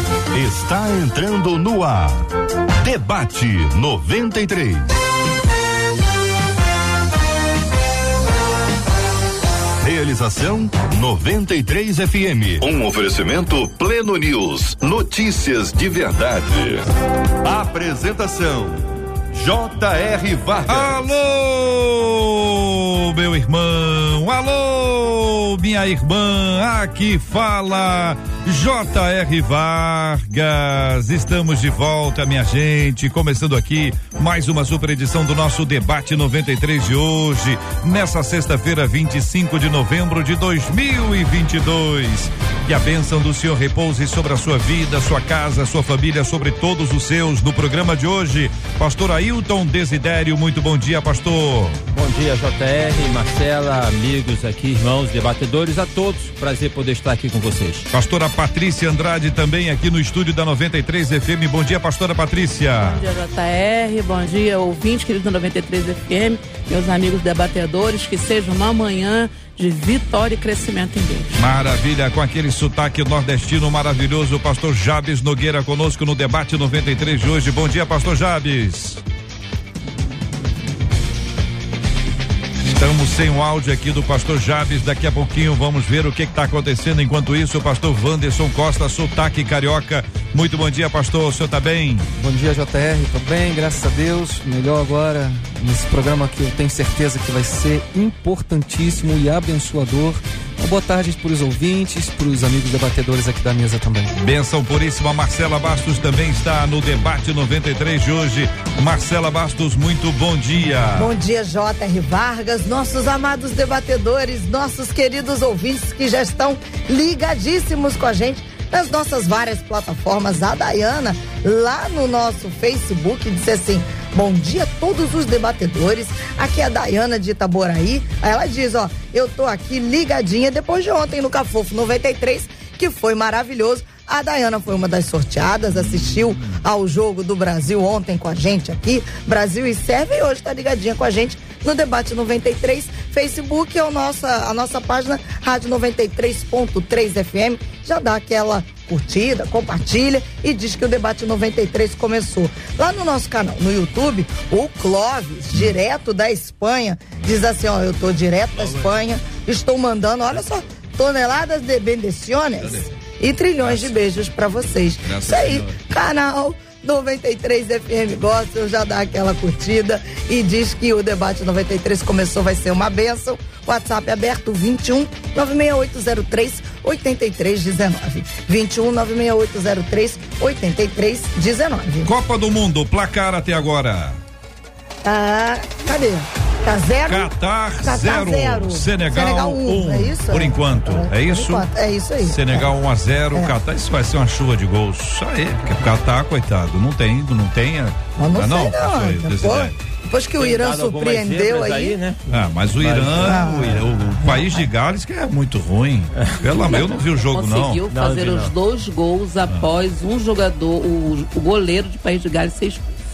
Está entrando no ar. Debate 93. Realização 93 FM. Um oferecimento Pleno News. Notícias de verdade. Apresentação J.R. Vargas. Alô, meu irmão. Alô, minha irmã. Aqui fala J.R. Vargas. Estamos de volta, minha gente. Começando aqui mais uma super edição do nosso debate 93 de hoje, nessa sexta-feira, 25 de novembro de 2022. Que a bênção do Senhor repouse sobre a sua vida, sua casa, sua família, sobre todos os seus. No programa de hoje, pastor Ailton Desidério, muito bom dia, pastor. Bom dia, JR, Marcela, amigos aqui, irmãos, debatedores, a todos. Prazer poder estar aqui com vocês. Pastora Patrícia Andrade também aqui no estúdio da 93 FM. Bom dia, pastora Patrícia. Bom dia, JR. Bom dia, ouvinte querido da 93 FM, meus amigos debatedores, que seja uma manhã de vitória e crescimento em Deus. Maravilha, com aquele sotaque nordestino maravilhoso, o pastor Jabes Nogueira conosco no debate 93 de hoje. Bom dia, pastor Jabes. Estamos sem o áudio aqui do pastor Jabes. Daqui a pouquinho vamos ver o que está acontecendo. Enquanto isso, o pastor Wanderson Costa, sotaque carioca. Muito bom dia, pastor. O senhor está bem? Bom dia, JR. Tô bem, graças a Deus. Melhor agora nesse programa que eu tenho certeza que vai ser importantíssimo e abençoador. Uma boa tarde para os ouvintes, para os amigos debatedores aqui da mesa também. Benção puríssima. Marcela Bastos também está no debate 93 de hoje. Marcela Bastos, muito bom dia. Bom dia, J.R. Vargas, nossos amados debatedores, nossos queridos ouvintes que já estão ligadíssimos com a gente nas nossas várias plataformas. A Dayana, lá no nosso Facebook, disse assim: Bom dia a todos os debatedores. Aqui é a Dayana de Itaboraí. Aí ela diz: Ó, eu tô aqui ligadinha depois de ontem no Cafofo 93, que foi maravilhoso. A Dayana foi uma das sorteadas, assistiu ao jogo do Brasil ontem com a gente aqui. Brasil e Sérvia e hoje está ligadinha com a gente no Debate 93. Facebook é o nossa, a nossa página Rádio 93.3 FM. Já dá aquela curtida, compartilha e diz que o Debate 93 começou. Lá no nosso canal, no YouTube, o Clóvis, direto da Espanha, diz assim: Ó, eu tô direto da Espanha, estou mandando, olha só, toneladas de bendiciones e trilhões de beijos para vocês. Isso aí, canal 93 FM Gospel, já dá aquela curtida e diz que o debate 93 começou, vai ser uma benção. WhatsApp aberto 21 96803 8319. 21 96803 8319. Copa do Mundo, placar até agora. Tá, cadê? Tá zero? Catar, Catar zero. zero. Senegal, Senegal um, um. é isso? Por enquanto, é, por isso? enquanto, é isso aí. Senegal 1 um a 0 É. Catar, isso vai ser uma chuva de gols. Isso aí, porque o Catar, coitado, não tem, não tem. Eu não Ah, sei não. Aí, Depois, depois que o Tem Irã dado algumas surpreendeu zebras aí, né? Ah, mas o Mas- Irã, Ah. o, Irã- o país de Gales que é muito ruim. Pelo amor, eu não vi o jogo Conseguiu não. fazer Não, vi os não. dois gols após um jogador, o, o goleiro de País de Gales ser expulso.